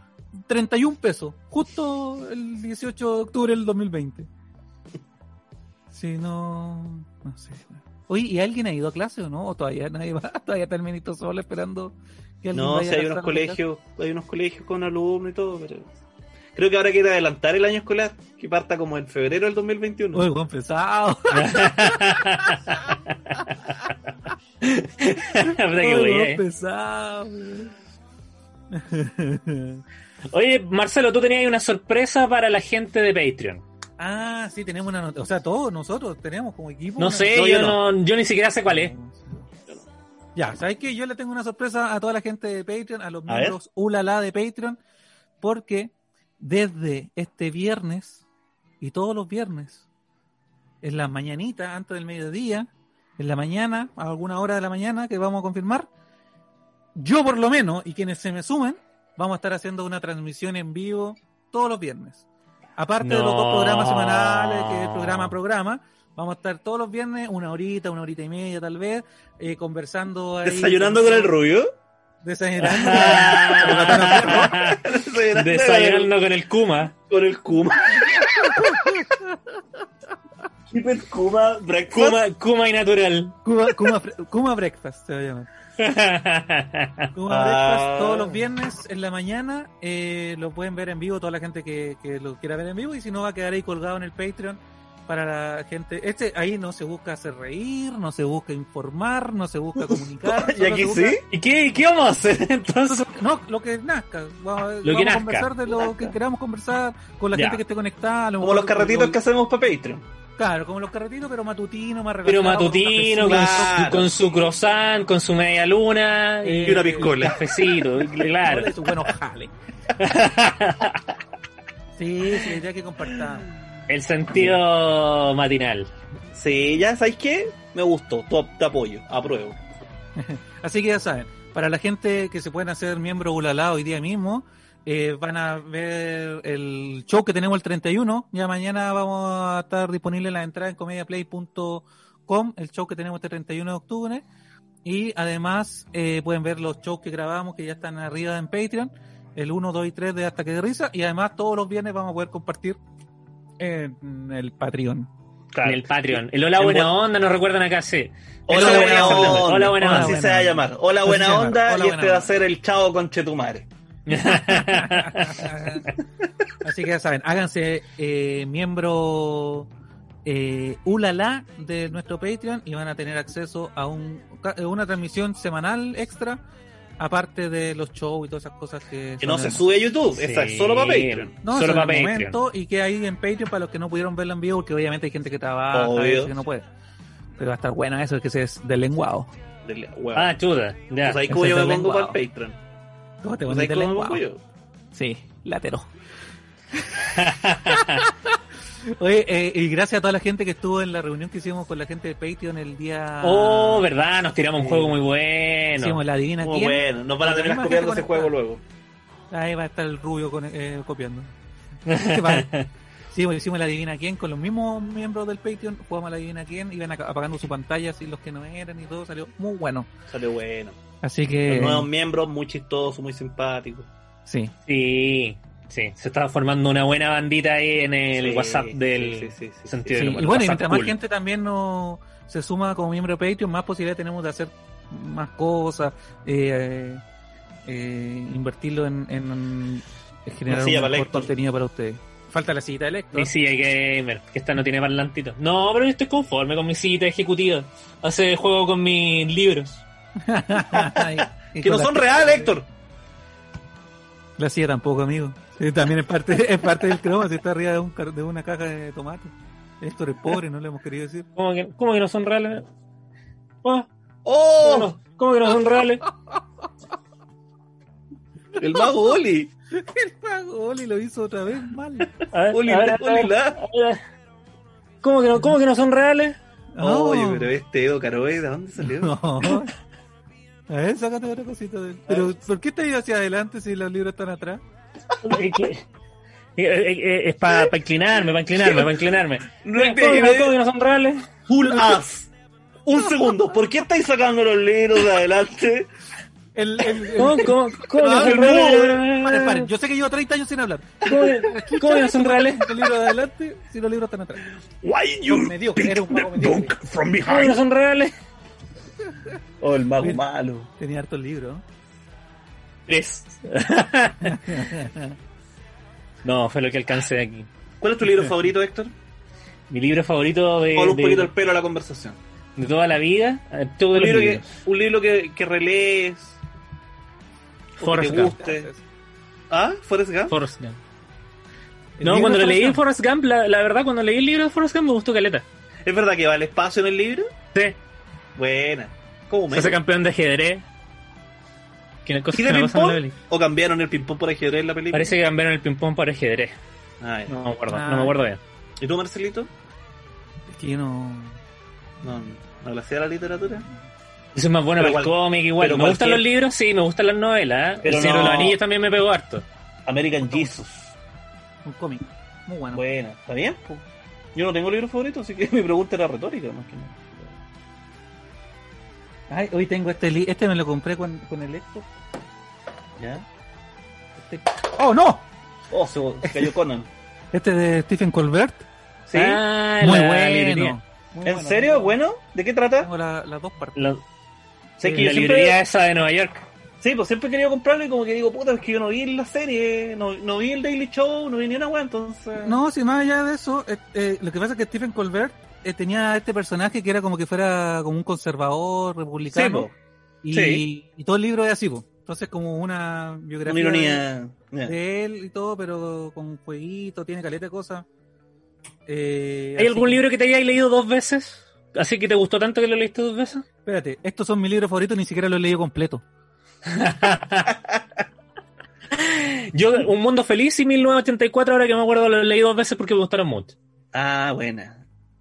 31 pesos, justo el 18 de octubre del 2020. Si no, no sé. Oye, ¿y alguien ha ido a clase o no? ¿O todavía nadie va? Todavía está el ministro solo esperando que alguien No, vaya si hay unos colegios, hay unos colegios con alumnos y todo, pero creo que ahora quiere adelantar el año escolar, que parta como en febrero del 2021. clase? Oye, weón, pesado. Eh. pesado. Oye, Marcelo, tú tenías una sorpresa para la gente de Patreon. Ah, sí, tenemos una nota. O sea, todos nosotros tenemos como equipo. No sé, yo, no, yo ni siquiera sé cuál es. Ya, ¿sabes qué? Yo le tengo una sorpresa a toda la gente de Patreon, a los A miembros ulala de Patreon, porque desde este viernes y todos los viernes, en la mañanita, antes del mediodía, en la mañana, a alguna hora de la mañana, que vamos a confirmar, yo por lo menos, y quienes se me sumen, vamos a estar haciendo una transmisión en vivo todos los viernes. Aparte de los dos programas semanales, que es programa a programa, vamos a estar todos los viernes, una horita, una horita y media tal vez, eh, conversando ahí. ¿Desayunando con el rubio? Desayunando. Desayunando Desayunando con el Kuma. con el Kuma. Kuma breakfast. Kuma, Kuma y natural. Kuma, Kuma, Fre- Kuma Breakfast se va a llamar. Kuma Ah. Breakfast todos los viernes en la mañana. eh, lo pueden ver en vivo, toda la gente que, que lo quiera ver en vivo. Y si no, va a quedar ahí colgado en el Patreon para la gente. Este Ahí no se busca hacer reír, no se busca informar, no se busca comunicar. ¿Y aquí busca- sí? ¿Y qué, qué vamos a hacer entonces? No, lo que nazca. Vamos, Lo vamos que a nazca. conversar de lo que queramos conversar con la Ya. gente que esté conectada. a lo Como los carretitos lo- que hacemos para Patreon. Claro, como los carretitos, pero matutino, más Pero relajado, con un matutino, con, Claro. con su croissant, con su media luna Y una piscola. Cafecito, claro. Con su buenos jales. Sí, sí, ya que compartamos. El sentido matinal. Sí, ya sabéis qué? Me gustó. Tu- Te apoyo. Apruebo. Así que ya saben, para la gente que se pueden hacer miembro Ulala hoy día mismo, eh, van a ver el show que tenemos el 31. Ya mañana vamos a estar disponible la entrada en comediaplay.com, el show que tenemos este 31 de octubre. Y además eh, pueden ver los shows que grabamos que ya están arriba en Patreon, el 1, 2 y 3 de Hasta que de Risa. Y además todos los viernes vamos a poder compartir en el Patreon. En el Patreon. El Hola En Buena buen- Onda nos recuerdan acá, sí. Hola, buena onda. Hola Buena Hola, Así Onda. se va a llamar. Hola, buena onda. Hola, y este va a onda. ser el chavo con Chetumare. Así que ya saben, háganse eh, miembro eh, ulala de nuestro Patreon y van a tener acceso a un, ca- una transmisión semanal extra, aparte de los shows y todas esas cosas que... Que no se sube a YouTube. Esa es solo para. Patreon. No, solo para Patreon. momento y que hay en Patreon para los que no pudieron verla en vivo, porque obviamente hay gente que trabaja, que no puede. Pero va a estar bueno eso, es que se es del lenguado. Ah, chuta. Ya. pues ahí como yo me pongo para el Patreon. ¿Cómo te Pues. Sí, latero. Oye, eh, y gracias a toda la gente que estuvo en la reunión que hicimos con la gente de Patreon el día... Oh, verdad, nos tiramos un juego muy bueno. Hicimos la adivina Muy quién. bueno. Nos van a misma copiando ese juego luego. Ahí va a estar el rubio con- eh, copiando. Sí, pues hicimos la adivina quién con los mismos miembros del Patreon, jugamos la adivina quién, iban apagando su pantalla así los que no eran y todo, salió muy bueno. Salió bueno. Así que... Los nuevos miembros, muy chistosos, muy simpáticos. Sí. Sí, sí. Se estaba formando una buena bandita ahí en el Sí, WhatsApp del sí, sí, sentido Sí, del humor. y bueno, y mientras más gente también no se suma como miembro de Patreon, más posibilidades tenemos de hacer más cosas, eh, eh, invertirlo en, en- en generar un mejor contenido para ustedes. Falta la cita de Héctor. Mi silla gamer, que esta no tiene parlantito. No, pero yo estoy conforme con mi silla ejecutiva. Hace juego con mis libros. Que no son reales, Héctor. La silla tampoco, amigo. Sí, también es parte, es parte del croma, si está arriba de, un car- de una caja de tomate. Héctor es pobre, no le hemos querido decir. ¿Cómo que, cómo que no son reales? Ah, ¡Oh! ¿cómo, no- cómo que no son reales? El mago Oli. El mago Oli lo hizo otra vez mal. A ver, Oli, a ver, la, a ver. ¿Cómo que no, cómo que no son reales? Oye, No. pero este Edo Caroe, ¿de dónde salió? No. A ver, sácate otra cosita de él. Pero, ¿por qué te ido hacia adelante si los libros están atrás? Es para inclinarme, para inclinarme, para inclinarme. No ¿Cómo, que no, cómo son reales? Full ass. Un segundo, ¿por qué estáis sacando los libros de adelante? El, el, el- ¿Cómo, cómo, cómo No, son reales? Paren, paren. Yo sé que llevo 30 años sin hablar. ¿Cómo que- cómo no son reales? Los libros de adelante si los libros están atrás. Why you Mediocre, pick era un the mediocre. book from ¿Cómo que no behind? son reales? Oh, el mago malo. Tenía hartos libros. Tres. No, fue lo que alcancé aquí. ¿Cuál es tu libro favorito, Héctor? Mi libro favorito de, Ponle un de- poquito el pelo a la conversación. de toda la vida, eh, Un libro, que, libros. un libro que, que relees. o que Forrest te Gump. guste. ¿Ah? ¿Forrest Gump? Forrest Gump. No, cuando de lo leí Forrest Forrest Gump, la, la verdad, cuando leí el libro de Forrest Gump me gustó caleta. ¿Es verdad que va el espacio en el libro? Sí. Buena. ¿Cómo Se hace campeón de ajedrez. Que no cosa ¿Y de ping-pong? ¿O cambiaron el ping-pong por ajedrez en la película? Parece que cambiaron el ping-pong para ajedrez. Ah. No me acuerdo, Ah. no me acuerdo bien. ¿Y tú, Marcelito? Es que yo no. No, no hacía la literatura. Eso es más bueno Pero para el cómic igual. pero Me gustan los libros, sí, me gustan las novelas. ¿eh? Pero el Señor de no- los Anillos también me pegó harto. American Jesus. Un cómic. Muy bueno. Buena, ¿está bien? Yo no tengo libro favorito, así que mi pregunta era retórica. Más que nada. Ay, hoy tengo este li- Este me lo compré con, con el Xbox. ¿Ya? Este- ¡Oh, no! Oh, se, cayó Conan. Este de Stephen Colbert. ¿Sí? Ah, Muy la bueno. Muy ¿En bueno. serio? ¿Bueno? ¿De qué trata? Tengo la- las dos partes. La, Sé que la siempre- librería esa de Nueva York. Sí, pues siempre he querido comprarlo y como que digo, puta, es que yo no vi la serie, no, no vi el Daily Show, no vi ni una weá, entonces... No, si más allá de eso, eh, eh, lo que pasa es que Stephen Colbert tenía este personaje que era como que fuera como un conservador republicano. y, sí. y todo el libro es así, po. Entonces como una biografía una ironía. de, él y todo, pero con jueguito, tiene caleta de cosas. Eh, ¿Hay algún que- libro que te hayas leído dos veces? ¿Así que te gustó tanto que lo leíste dos veces? Espérate, estos son mis libros favoritos, ni siquiera los he leído completo. Yo, Un Mundo Feliz y 1984, ahora que me acuerdo, lo leí dos veces porque me gustaron mucho. Ah, buena.